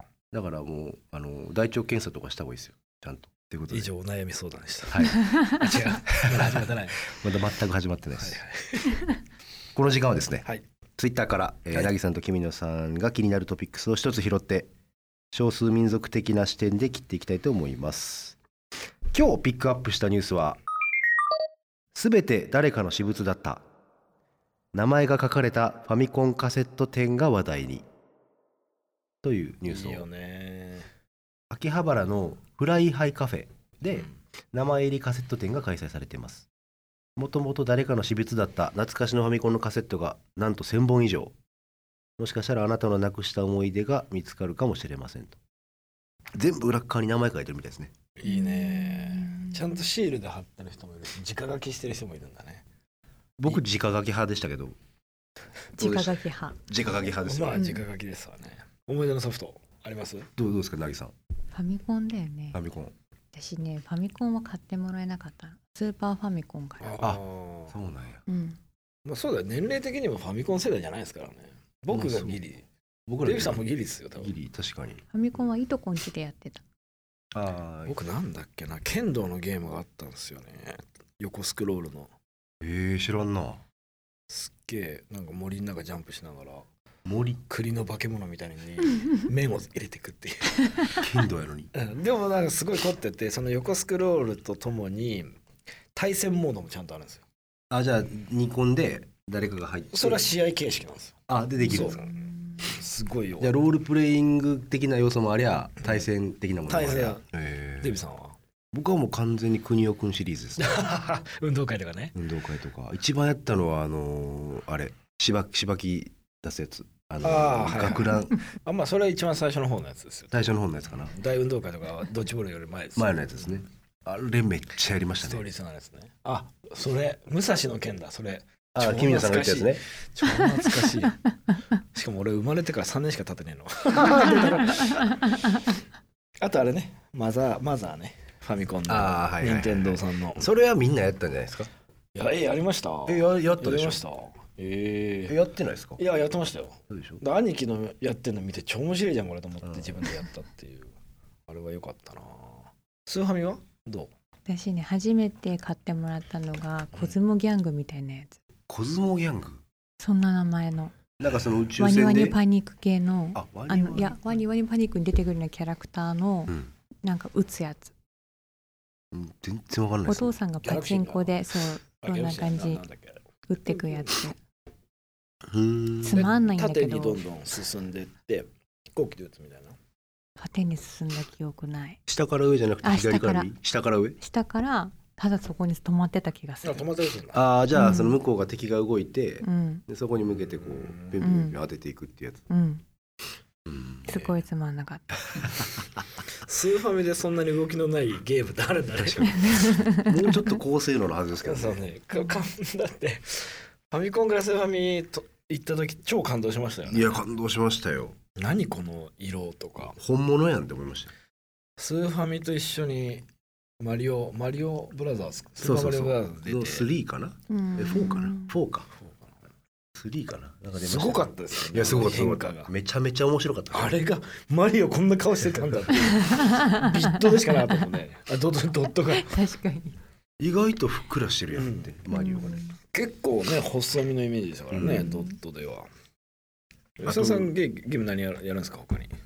だからもうあの大腸検査とかした方がいいですよちゃんとっていうことで以上お悩み相談で したはい違うまだ始まってないまだ全く始まってないです、はこの時間はですね、はいツイッターから、えーはいなぎさんときみのさんが気になるトピックスを一つ拾って少数民族的な視点で切っていきたいと思います今日ピックアップしたニュースはすべて誰かの私物だった名前が書かれたファミコンカセット店が話題にというニュースいいよをね秋葉原のフライハイカフェで、うん名前入りカセット店が開催されていますもともと誰かの私物だった懐かしのファミコンのカセットがなんと1000本以上もしかしたらあなたのなくした思い出が見つかるかもしれませんと全部裏っ側に名前書いてるみたいですねいいねちゃんとシールで貼ってる人もいるし直書きしてる人もいるんだね僕直書き派でしたけど直書き派。直書き派ですよ、まあうん直書きですわね、思い出のソフトありますどうどうですかなぎさんファミコンだよねファ。ミコン私ね、ファミコンは買ってもらえなかったの。スーパーファミコンから。あーうなんやうん、まあ、そうだよ年齢的にもファミコン世代じゃないですからね僕がギリ、僕デビさんもギリですよ多ギ分リ確かにファミコンはいとこんちでやってた。ああ僕なんだっけな剣道のゲームがあったんですよね横スクロールのえー、知らんなすっげえなんか森の中ジャンプしながら森栗の化け物みたいに面を入れてくっていう剣道やのにうんでもなんかすごい凝っててその横スクロールとともに対戦モードもちゃんとあるんですよあじゃあ煮込んで誰かが入ってそれは試合形式なんですよあでできるんですそうかうんすごいよじゃあロールプレイング的な要素もありゃ対戦的なものもありゃ対戦へえデビさんは僕はもう完全に国尾くんシリーズ ですね運動会とかね運動会とか一番やったのはあのーあれしばしばき出すやつあのーあーはい学ランあまあそれは一番最初の方のやつですよ最初の方のやつかな大運動会とかはドッジボールより前です前のやつですねあれめっちゃやりましスたトーねリーつながるやつねあそれ武蔵の剣だそれあ超ー君野さんが言ったやつね超懐かしいしかも俺生まれてから3年しか経ってねえの あとあれねマザーマザーねファミコンのあーはいはいはい任天堂さんのそれはみんなやったんじゃないですかいや、えやりました。えややったでやりしましょた。ええやってないですかえいや、やってましたよ。そうでしょで兄貴のやってるの見て、超面白いじゃん、これと思って、うん自分でやったっていう。あれは良かったな。スーファミはどう私ね初めて買ってもらったのがコズモギャングみたいなやつコズモギャングそんな名前のなんかその宇宙ワニワ船ニでパニック系のあワあのいやワニワニパニックに出てくるようなキャラクターのうんなんか撃つやつうん全然わかんないおです父さんがパチンコでそうどんな感じだっけあれ撃ってくやつうーんつまんないんだけ縦にどどんどん進んでって飛行機で撃つみたいな縦に進んだ記憶ない下から上じゃなくてあ左か下ら右下から上下からただそこに止まってた気がすある止まってほしいんだああじゃうあんその向こうが敵が動いて、うんでそこに向けてこうんうビンビンビンビン当てていくっていうやつ、うんうんすごいつまんなかったスーファミでそんなに動きのないゲームってあるんだね確かにもうちょっと高性能のはずですけどそうねねかかだってファミコンからスーファミと行った時超感動しましたよいねや感動しましたよ何この色とか本物やんって思いましたスーファミと一緒にマリオマリオブラザーズスそーうパーそマリオブラうそうザーズ出ての3かなうんえ4かなうん4か3かななんか出ましたねすごかったですよねいやすごかったすご変か化っがためちゃめちゃ面白かったあれがマリオこんな顔してたんだっていう ビットでしかなかったもんねあドドドットが 確かに意外とふっくらしてるやんって、マリオがね結構ね細身のイメージでしたからね、うんドットではと吉田さんゲゲーム何やるやるんですか他に